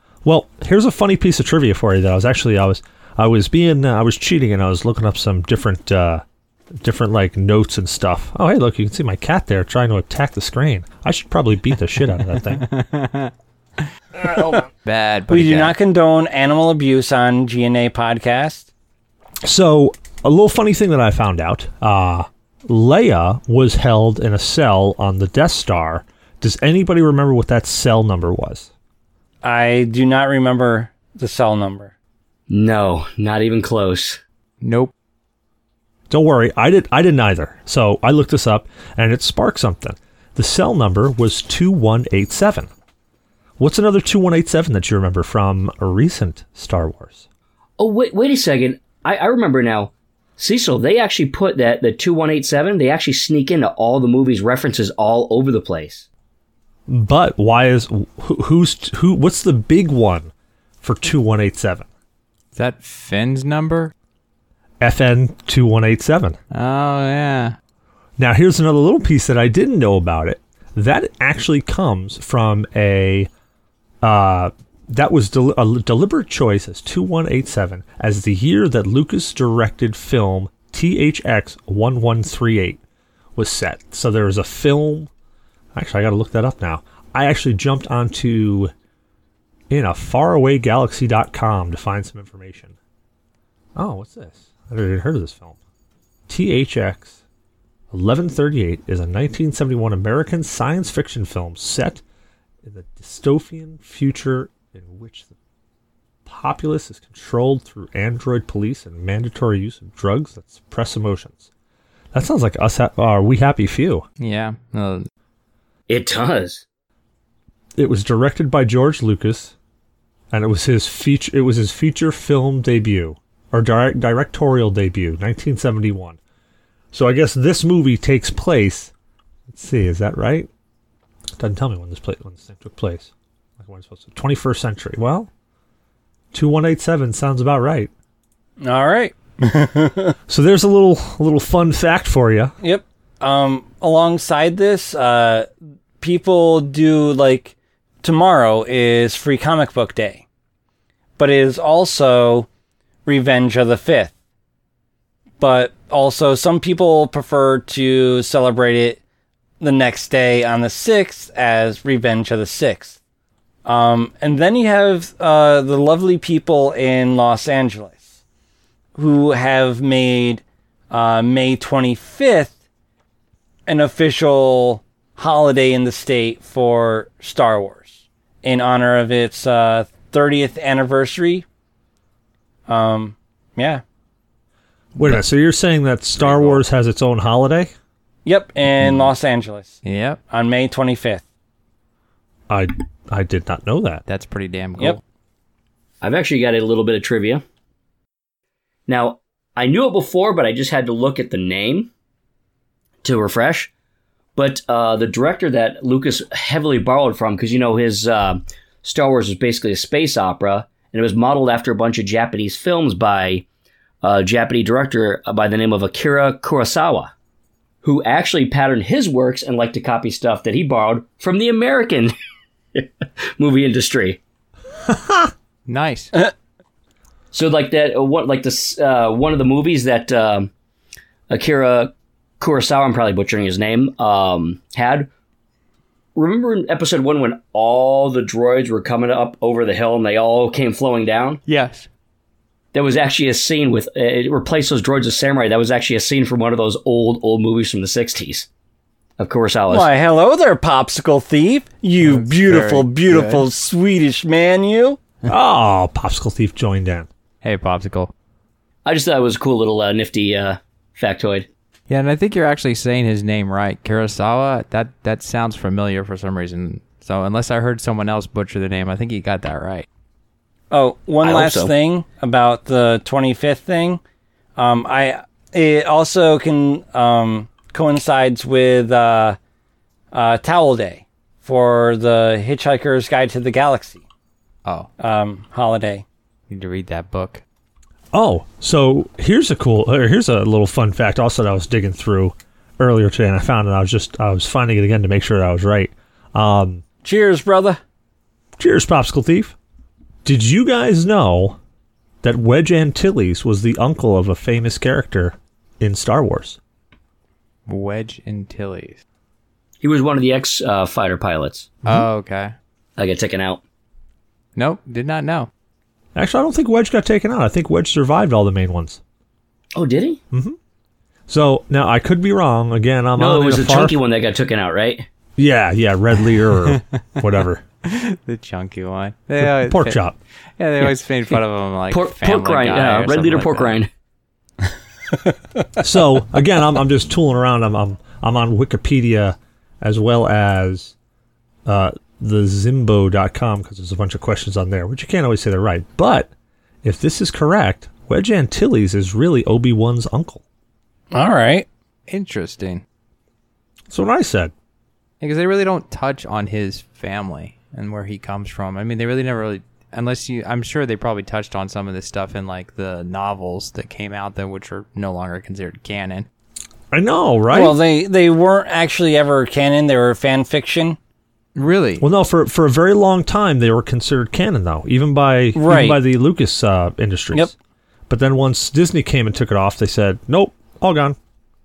well, here's a funny piece of trivia for you that I was actually I was I was being uh, I was cheating and I was looking up some different uh, different like notes and stuff. Oh hey, look, you can see my cat there trying to attack the screen. I should probably beat the shit out of that thing. Bad. We buddy do cat. not condone animal abuse on GNA podcast. So a little funny thing that I found out: uh, Leia was held in a cell on the Death Star. Does anybody remember what that cell number was? I do not remember the cell number. No, not even close. Nope. Don't worry, I did I didn't either. So I looked this up and it sparked something. The cell number was 2187. What's another 2187 that you remember from a recent Star Wars? Oh wait, wait a second. I, I remember now. Cecil, they actually put that the two one eight seven. They actually sneak into all the movies references all over the place. But why is who, who's who what's the big one for 2187? Is that Finn's number? FN 2187. Oh yeah. Now, here's another little piece that I didn't know about it. That actually comes from a uh, that was del- a l- deliberate choice as 2187 as the year that Lucas directed film THX 1138 was set. So there was a film. Actually, I got to look that up now. I actually jumped onto in a farawayGalaxy.com to find some information. Oh, what's this? I never even heard of this film. THX 1138 is a 1971 American science fiction film set in the dystopian future in which the populace is controlled through android police and mandatory use of drugs that suppress emotions. That sounds like us ha- are we happy few. Yeah. Uh, It does. It was directed by George Lucas and it was his feature it was his feature film debut or dir- directorial debut 1971. So I guess this movie takes place let's see is that right? doesn't tell me when this play, when this thing took place. Like when it's supposed to. Twenty first century. Well, two one eight seven sounds about right. All right. So there's a little a little fun fact for you. Yep. Um, alongside this, uh, people do like tomorrow is Free Comic Book Day, but it is also Revenge of the Fifth. But also, some people prefer to celebrate it the next day on the sixth as Revenge of the Sixth. Um, and then you have uh, the lovely people in Los Angeles who have made uh, May 25th an official holiday in the state for Star Wars in honor of its uh, 30th anniversary. Um, yeah. Wait a minute. So you're saying that Star Wars has its own holiday? Yep, in Los Angeles yep. on May 25th. I I did not know that. That's pretty damn cool. Yep. I've actually got a little bit of trivia. Now I knew it before, but I just had to look at the name to refresh. But uh, the director that Lucas heavily borrowed from, because you know his uh, Star Wars was basically a space opera, and it was modeled after a bunch of Japanese films by a Japanese director uh, by the name of Akira Kurosawa, who actually patterned his works and liked to copy stuff that he borrowed from the American movie industry. Nice. So like that, uh, what like this uh, one of the movies that um, Akira Kurosawa, I'm probably butchering his name, um, had. Remember in episode one when all the droids were coming up over the hill and they all came flowing down? yes. There was actually a scene with uh, it replaced those droids with samurai. That was actually a scene from one of those old old movies from the '60s of Kurosawa's. Why, hello there, popsicle thief. You beautiful, beautiful Swedish man, you. oh, Popsicle Thief joined in. Hey, popsicle. I just thought it was a cool little uh, nifty uh, factoid. Yeah, and I think you're actually saying his name right, Kurosawa. That that sounds familiar for some reason. So unless I heard someone else butcher the name, I think he got that right. Oh, one I hope last so. thing about the 25th thing. Um, I it also can um, coincides with uh, uh, Towel Day for the Hitchhiker's Guide to the Galaxy Oh, um, holiday. need to read that book. Oh, so here's a cool, or here's a little fun fact. Also, that I was digging through earlier today, and I found it. I was just, I was finding it again to make sure that I was right. Um, Cheers, brother. cheers, popsicle thief. Did you guys know that Wedge Antilles was the uncle of a famous character in Star Wars. Wedge and Tilly's. He was one of the ex uh, fighter pilots. Oh, okay. I got taken out. Nope, did not know. Actually, I don't think Wedge got taken out. I think Wedge survived all the main ones. Oh, did he? So now I could be wrong. Again, I'm No, on it was a the far- chunky one that got taken out, right? Yeah, yeah, Red Leader or whatever. The chunky one. They always Pork fa- chop. Yeah, they always made fun of him like Pork, Family pork rind, Guy yeah, or red something leader like pork that. rind. So again, I'm, I'm just tooling around. I'm, I'm I'm on Wikipedia as well as uh, the Zimbo.com because there's a bunch of questions on there, which you can't always say they're right. But if this is correct, Wedge Antilles is really Obi Wan's uncle. All right. Interesting, That's what I said. because they really don't touch on his family and where he comes from. I mean, they really never really, unless you. I'm sure they probably touched on some of this stuff in like the novels that came out then, which are no longer considered canon. I know, right? Well, Well, they they weren't actually ever canon. They were fan fiction. Really? no, for for a very long time they were considered canon though, even by even Right. by the Lucas uh, Industries. Yep. But then once Disney came and took it off, they said, "Nope, all gone."